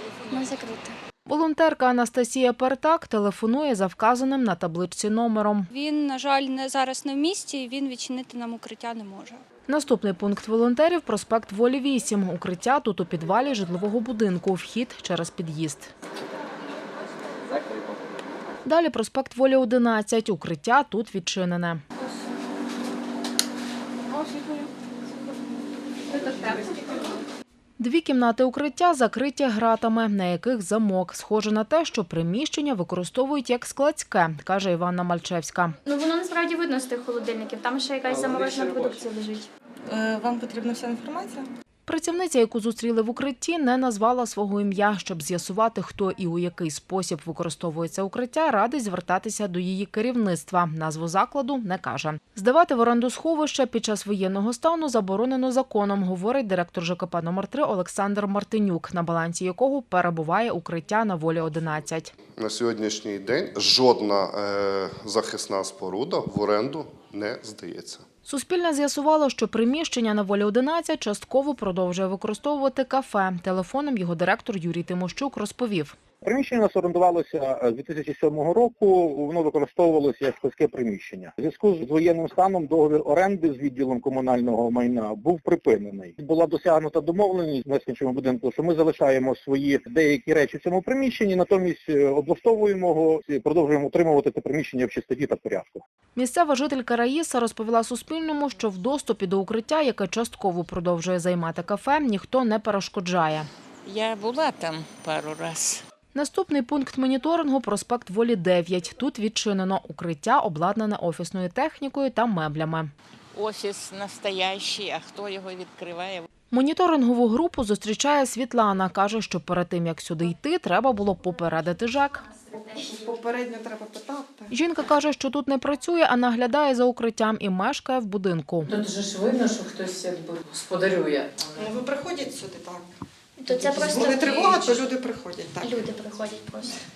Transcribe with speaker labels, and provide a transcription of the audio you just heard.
Speaker 1: Не закрите.
Speaker 2: Волонтерка Анастасія Партак телефонує за вказаним на табличці номером.
Speaker 3: Він, на жаль, не зараз не в місті. Він відчинити нам укриття не може.
Speaker 2: Наступний пункт волонтерів – проспект Волі 8. Укриття тут у підвалі житлового будинку. Вхід через під'їзд. Далі проспект Волі 11. Укриття тут відчинене. Дві кімнати укриття закриті гратами, на яких замок. Схоже на те, що приміщення використовують як складське, каже Іванна Мальчевська.
Speaker 1: Ну воно насправді видно з тих холодильників. Там ще якась заморожена продукція лежить.
Speaker 4: Е, Вам потрібна вся інформація?
Speaker 2: Працівниця, яку зустріли в укритті, не назвала свого ім'я. Щоб з'ясувати, хто і у який спосіб використовується укриття, радить звертатися до її керівництва. Назву закладу не каже. Здавати в оренду сховища під час воєнного стану заборонено законом, говорить директор ЖКП номер 3 Олександр Мартинюк, на балансі якого перебуває укриття на волі 11.
Speaker 5: На сьогоднішній день жодна е, захисна споруда в оренду не здається.
Speaker 2: Суспільне з'ясувало, що приміщення на волі 11 частково продовжує використовувати кафе. Телефоном його директор Юрій Тимощук розповів.
Speaker 6: Приміщення у нас орендувалося е, з 2007 року, воно використовувалося як складське приміщення. У зв'язку з воєнним станом договір оренди з відділом комунального майна був припинений. Була досягнута домовленість з мешканцями будинку, що ми залишаємо свої деякі речі в цьому приміщенні, натомість е, облаштовуємо його і продовжуємо утримувати це приміщення в чистоті та порядку.
Speaker 2: Місцева жителька Раїса розповіла Суспільному, що в доступі до укриття, яке частково продовжує займати кафе, ніхто не перешкоджає.
Speaker 7: Я була там пару раз.
Speaker 2: Наступний пункт моніторингу – проспект Волі 9. Тут відчинено укриття, обладнане офісною технікою та меблями.
Speaker 7: Офіс настоящий, а хто його відкриває?
Speaker 2: Моніторингову групу зустрічає Світлана. Каже, що перед тим, як сюди йти, треба було попередити ЖЕК.
Speaker 4: Попередньо треба питати.
Speaker 2: Жінка каже, що тут не працює, а наглядає за укриттям і мешкає в будинку.
Speaker 8: Тут же ж видно, що хтось якби господарює.
Speaker 4: Ну ви приходять сюди, так.
Speaker 1: То це просто
Speaker 4: Коли тривога, то люди приходять, так.
Speaker 1: люди приходять просто.